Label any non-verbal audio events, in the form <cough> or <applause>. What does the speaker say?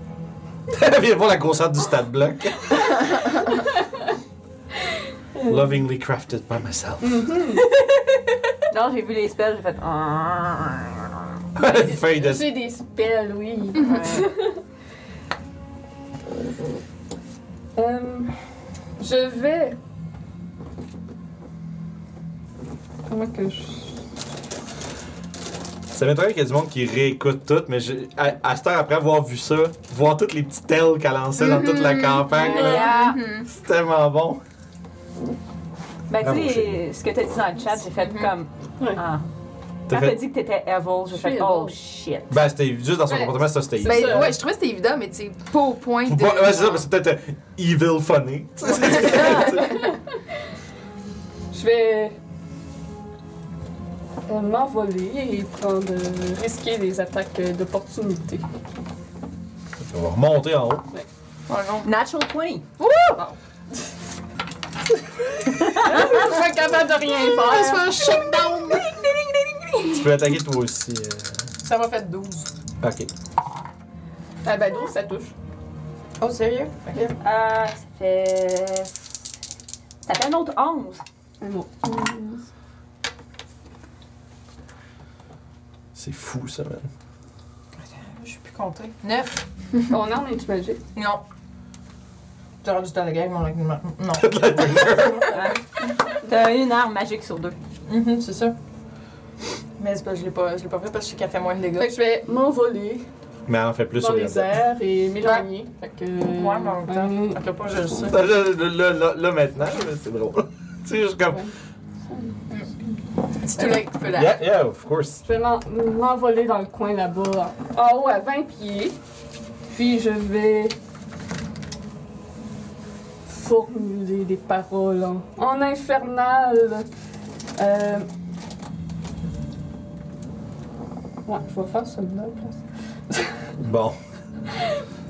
Viens voir la grosseur du stade <laughs> bloc. Lovingly crafted by myself. non, j'ai vu les spells, <laughs> j'ai fait. Ben, Une <laughs> feuille de. j'ai des spells, oui. Euh, je vais. Comment que je. Ça m'étonne qu'il y ait du monde qui réécoute tout, mais je- à, à cette heure, après avoir vu ça, voir toutes les petites ailes qu'elle lançait dans toute la campagne, là, Yeah. c'est tellement bon. Ben, Ah, tu mon sais, ce que t'as dit dans le chat, j'ai fait comme. Ouais. Ah. Quand T'as t'as fait- dit que t'étais evil, j'ai Je suis fait oh evil. shit. Ben, c'était juste dans son Ouais. comportement, ça, c'était. Ben, ça. ouais, je trouvais que c'était évident, mais tu sais, pas au point Faut de. pas- ouais, c'est ça, mais c'est peut-être euh, evil funny. Je vais. euh, m'envoler et prendre. euh, risquer des attaques euh, d'opportunité. <laughs> On va remonter en haut. Natural 20. Je suis capable de rien faire. Tu peux attaquer toi aussi. euh. Ça m'a fait 12. Ok. Ah ben, donc, ça touche. Oh, sérieux? Ah, ça fait. Ça fait un autre 11. Non. C'est fou, ça, man. Je suis plus comptée. 9. On en est magique. Non. J'ai rendu dans la game, mon argument. Non. T'as une arme magique sur deux. Mhm, c'est ça. Mais c'est pas, je l'ai pas, je l'ai pas fait parce que je sais qu'elle fait moins de Fait dégâts. que je vais m'envoler Mais elle en fait plus dans sur les airs et m'éloigner. Fait que. euh, Ouais, mais en même temps. Après pas, je le sais. Là, là, là, là, là, maintenant, là, c'est drôle. <laughs> c'est juste comme. C'est tout là que tu peux la- Yeah, yeah, of course. Je vais m'en- m'envoler dans le coin là-bas, en haut à 20 pieds. Puis je vais formuler des paroles en, en infernal. Euh, Ouais, je vais faire celui-là. je pense. Bon.